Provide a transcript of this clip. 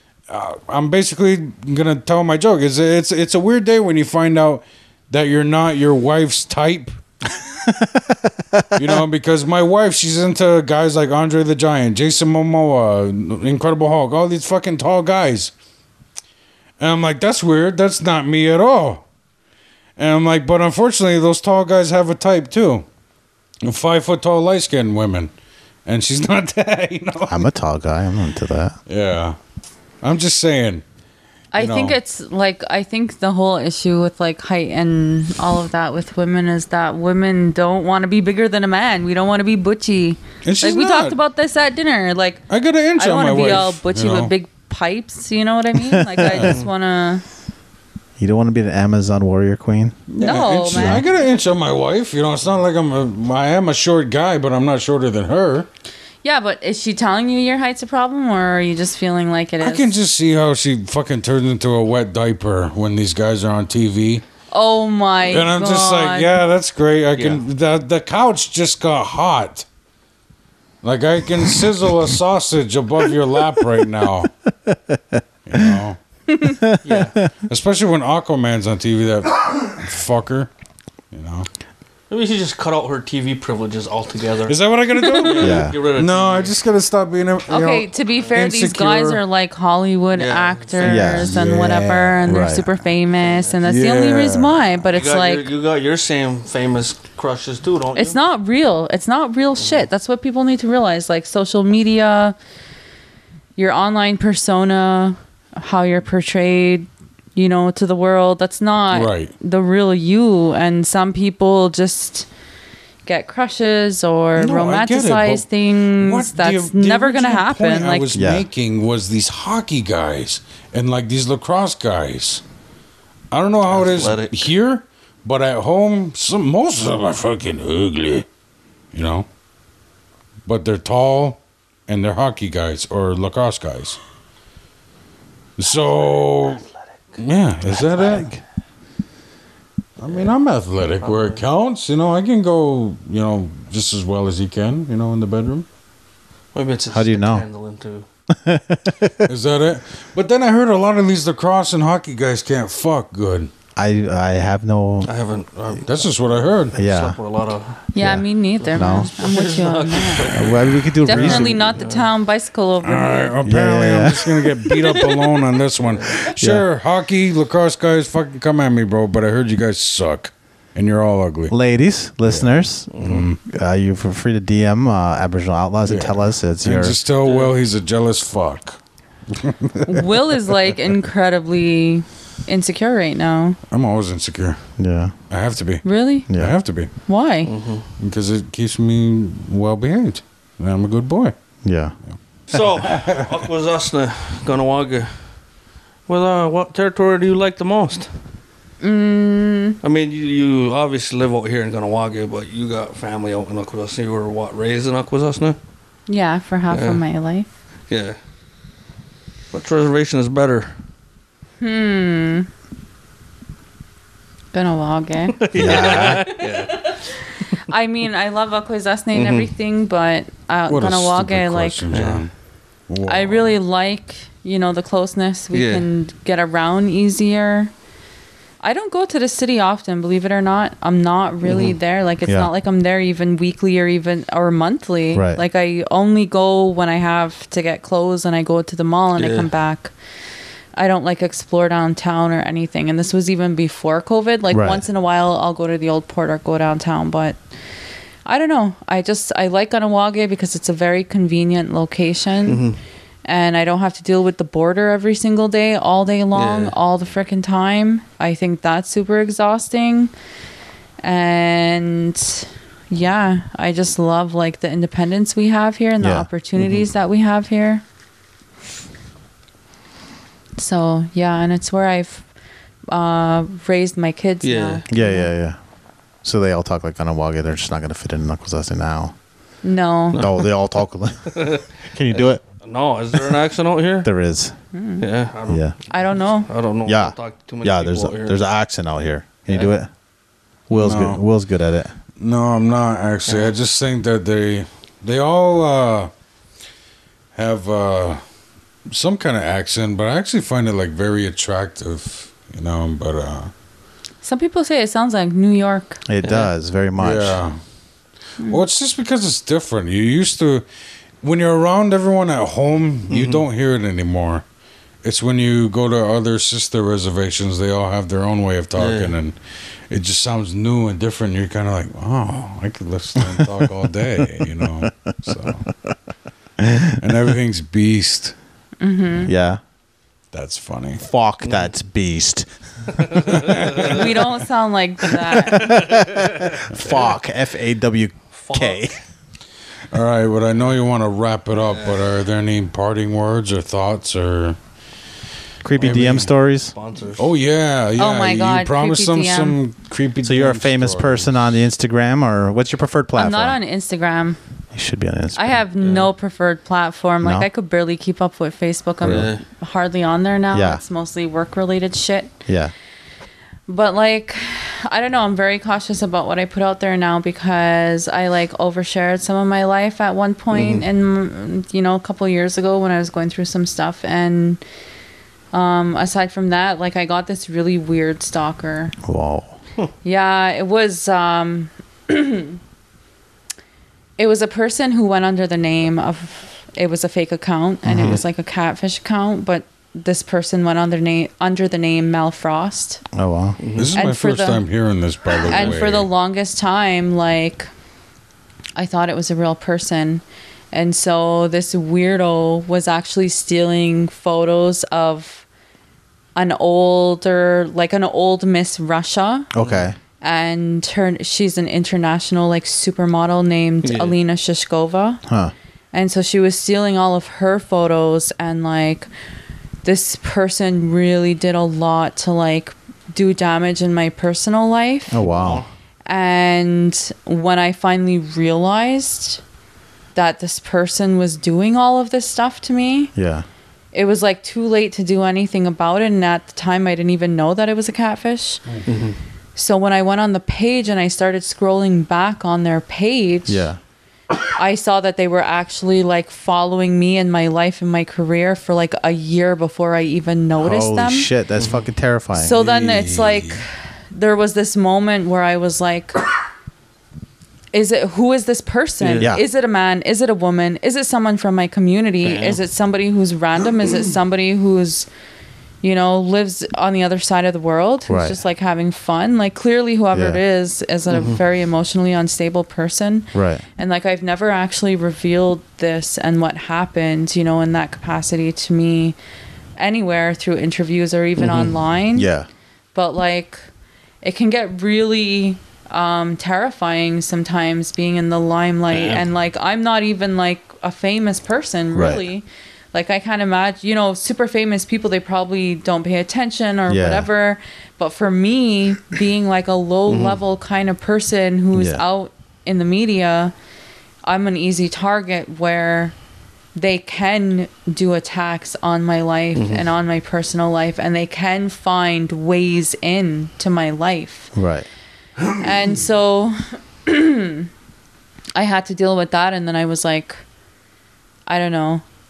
Uh, I'm basically gonna tell my joke. It's it's it's a weird day when you find out that you're not your wife's type you know, because my wife, she's into guys like Andre the Giant, Jason Momoa, Incredible Hulk, all these fucking tall guys. And I'm like, that's weird. That's not me at all. And I'm like, but unfortunately, those tall guys have a type too. Five foot tall, light skinned women. And she's not that, you know? I'm a tall guy. I'm into that. Yeah. I'm just saying. I you think know. it's like I think the whole issue with like height and all of that with women is that women don't want to be bigger than a man. We don't want to be butchy. And she's like we not. talked about this at dinner. Like I got an inch I don't on want my to be wife. all butchy you know? with big pipes. You know what I mean? Like I just want to. You don't want to be an Amazon warrior queen. Yeah, No, inch- I man. got an inch on my wife. You know, it's not like I'm a, I am a short guy, but I'm not shorter than her. Yeah, but is she telling you your height's a problem, or are you just feeling like it is? I can just see how she fucking turns into a wet diaper when these guys are on TV. oh my! And I'm just God. like, yeah, that's great. I can the the couch just got hot. Like I can sizzle a sausage above your lap right now. You know. Yeah. Especially when Aquaman's on TV that fucker. You know. Maybe she just cut out her TV privileges altogether. Is that what I gotta do? Yeah. Get rid of No, TV. I just gotta stop being a you Okay, know, to be fair, these insecure. guys are like Hollywood Yeah. actors Yes. and Yeah, whatever, and they're right. super famous, and that's the only Yeah. reason why. But You it's got like, your, you got your same famous crushes too, don't you? it's not real. It's not Oh. real shit. That's what people need to realize. Like social media, your online persona, how you're portrayed, you know, to the world. That's not Right. the real you. And some people just get crushes or No, I get it, but romanticize What things. the- That's the never gonna original point happen. I Like was Yeah. making was these hockey guys and like these lacrosse guys. I don't know how Athletic. it is here, but at home, some most of them are fucking ugly, you know. But they're tall, and they're hockey guys or lacrosse guys. So, yeah, is that it? I mean, I'm athletic where it counts. You know, I can go, you know, just as well as you can, you know, in the bedroom. Maybe it's How do you know? Handling too. Is that it? But then I heard a lot of these lacrosse and hockey guys can't fuck good. I I have no. I haven't. I've That's just what I heard. Yeah. slept with a lot of. Yeah, Yeah. me neither. No. man. I'm with you on that. Uh, Well, we could do Definitely research. not the town bicycle over All right, here. apparently yeah, yeah. I'm just gonna get beat up alone on this one. Sure, hockey, lacrosse guys, fucking come at me, bro. But I heard you guys suck, and you're all ugly. Ladies, listeners, uh, you for free to DM uh, Aboriginal Outlaws and Mm-hmm. Yeah. tell us it's your And just tell Will he's a jealous fuck. Will is like incredibly insecure right now. I'm always insecure. yeah I have to be. Really? I yeah have to be Why? because it keeps me well behaved. And I'm a good boy. yeah. So, what was us in Gunawaga? Well, uh, what territory do you like the most? Mm. I mean, you, you obviously live out here in Gunawaga, but you got family out in Akwesasne. You were what raised in Akwesasne? Yeah, for half Yeah. of my life. Yeah. Which reservation is better? Hmm. Been a while, gay. I mean, I love Akwesasne and everything, but uh, What a stupid Ganawage, like, question, John. I really like, you know, the closeness. We Yeah. can get around easier. I don't go to the city often, believe it or not. I'm not really there. Like, it's Mm-hmm. Yeah. not like I'm there even weekly or even or monthly. Right. Like, I only go when I have to get clothes and I go to the mall and I Yeah. come back. I don't like explore downtown or anything. And this was even before COVID. Like Right. once in a while, I'll go to the old port or go downtown. But I don't know. I just I like Anawage because it's a very convenient Mm-hmm. location, and I don't have to deal with the border every single day, all day long, Yeah. all the freaking time. I think that's super exhausting, and yeah, I just love like the independence we have here and the Yeah. opportunities Mm-hmm. that we have here. So yeah, and it's where I've uh, raised my kids Yeah. now. Yeah, yeah, yeah. So they all talk like Anawaga. They're just not going to fit in Nakwasase now. No, No, they all talk like. Can you do it? No, is there an accent out here? There is. yeah, I don't, Yeah. I don't know. I don't know. Yeah. I talk to too many Yeah, there's a, people out here. there's an accent out here. Can you do it? Will's No. good. Will's good at it. No, I'm not actually. I just think that they they all uh, have uh, some kind of accent, but I actually find it like very attractive, you know. But uh, Some people say it sounds like New York. It does very much. yeah, well, it's just because it's different. You used to when you're around everyone at home, you don't hear it anymore. It's when you go to other sister reservations; they all have their own way of talking, and it just sounds new and different. You're kind of like, oh, I could listen and talk all day, you know. So, and everything's beast. Yeah. That's funny. Mm-hmm. Mm-hmm. Fuck that's beast. we don't sound like that. Fuck F A W K. All right, but I know you want to wrap it up, but are there any parting words or thoughts or? Creepy Maybe. DM stories. sponsors. Oh yeah, yeah. my You God, promised them creepy some creepy. So you're a DM famous stories. person on the Instagram, or what's your preferred platform? I'm not on Instagram. You should be on Instagram. I have no preferred platform. Like No? I could barely keep up with Facebook. I'm Really? hardly on there now. Yeah. It's mostly work related shit. Yeah. But like I don't know, I'm very cautious about what I put out there now because I like overshared some of my life at one point Mm-hmm. and you know, a couple years ago when I was going through some stuff and um aside from that, like I got this really weird stalker. Whoa. Yeah, it was um it was a person who went under the name of it was a fake account and it was like a catfish account, but this person went under name under the name Mel Frost. Oh wow. Mm. This is And my for first the- time hearing this, by the way. Uh, And for the longest time, like, I thought it was a real person. And so this weirdo was actually stealing photos of an older, like an old Miss Russia. Okay. And her, she's an international, like, supermodel named Yeah. Alina Shishkova. Huh. And so she was stealing all of her photos and like this person really did a lot to like do damage in my personal life. Oh wow. And when I finally realized that this person was doing all of this stuff to me, Yeah. it was like too late to do anything about it. And at the time, I didn't even know that it was a catfish. Mm-hmm. So when I went on the page and I started scrolling back on their page, Yeah. I saw that they were actually like following me in my life and my career for like a year before I even noticed Holy them. shit, that's fucking terrifying. So then it's like there was this moment where I was like is it who is this person? Yeah. Is it a man? Is it a woman? Is it someone from my community? Is it somebody who's random? is it somebody who's you know lives on the other side of the world who's Right. just like having fun? Like clearly whoever it Yeah. Mm-hmm. is is a very emotionally unstable person. Right. And like I've never actually revealed this and what happened, you know, in that capacity to me anywhere through interviews or even online. Mm-hmm. Yeah. But like it can get really um terrifying sometimes being in the limelight and like I'm not even like a famous person Right. really. Like I can't imagine, you know, super famous people they probably don't pay attention or Yeah. whatever. But for me, being like a low level kind of person who's Yeah. out in the media, I'm an easy target where they can do attacks on my life and on my personal life and they can find ways in to my life Right. and so I had to deal with that. And then I was like, I don't know,